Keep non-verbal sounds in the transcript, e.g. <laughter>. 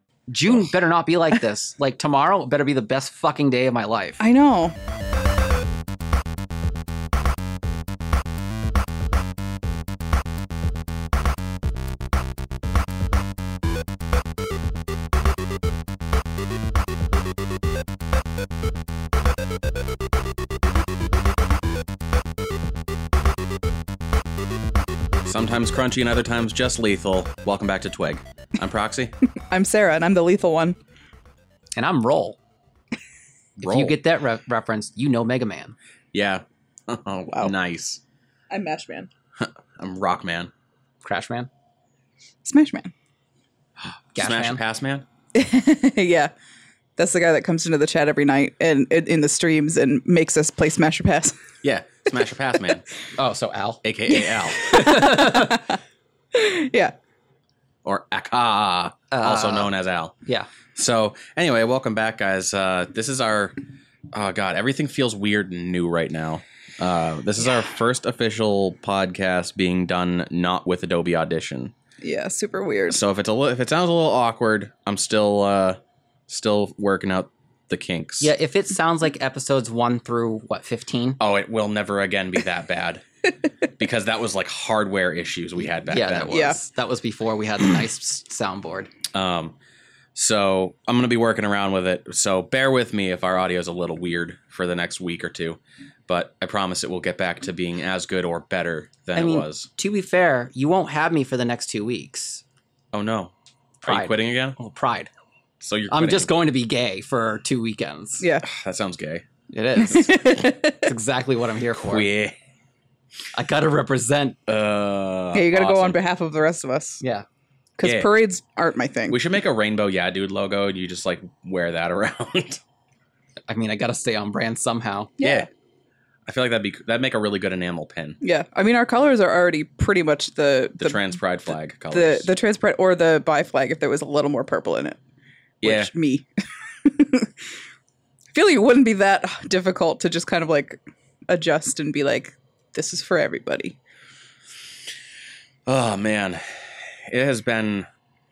June better not <laughs> be like this. Like tomorrow better be the best fucking day of my life. I know. Sometimes crunchy and other times just lethal. Welcome back to Twig. I'm <laughs> Proxy. I'm Sarah, and I'm the lethal one. And I'm roll. If Roll. you get that re- reference, you know Mega Man. <laughs> yeah. Oh, wow. Nice. I'm Mashman. I'm Rockman. Crash Man. Smashman. Gas Smash Man. and Pass Man? <laughs> yeah. That's the guy that comes into the chat every night and in, in the streams and makes us play Smash or Pass. <laughs> Yeah. Smash or Pass Man, <laughs> Oh, so Al. aka <laughs> Al. yeah. Or Uh, Aka, also known as Al. Yeah. So, anyway, welcome back, guys. Uh, this is our. Oh, God. Everything feels weird and new right now. Uh, this is our first official podcast being done not with Adobe Audition. Yeah. Super weird. So if it's a li- if it sounds a little awkward, I'm still uh still working out the kinks. Yeah, if it sounds like episodes one through what, fifteen? Oh, it will never again be that <laughs> bad because that was like hardware issues we had back yeah, then. that was Yeah. that was before we had <clears throat> the nice s- soundboard. Um, so I'm gonna be working around with it. So bear with me if our audio is a little weird for the next week or two, but I promise it will get back to being as good or better than I mean- it was. To be fair, you won't have me for the next two weeks. Oh no. Are Pride. you quitting again? Well, pride. So you're. I'm quitting. just going to be gay for two weekends. <laughs> yeah. <sighs> That sounds gay. <laughs> It is. It's exactly what I'm here for. Yeah. I gotta represent. Uh, <laughs> yeah. You got to go awesome. on behalf of the rest of us Yeah. because Yeah. parades aren't my thing. We should make a rainbow yeah dude logo and you just like wear that around. <laughs> I mean, I gotta stay on brand somehow. Yeah. I feel like that'd be that'd make a really good enamel pin. yeah. I mean, our colors are already pretty much the The, trans pride flag the colors. the transparent or the bi flag if there was a little more purple in it. yeah. Which me. <laughs> I feel like it wouldn't be that difficult to just kind of like adjust and be like, this is for everybody. <laughs> Oh man. It has been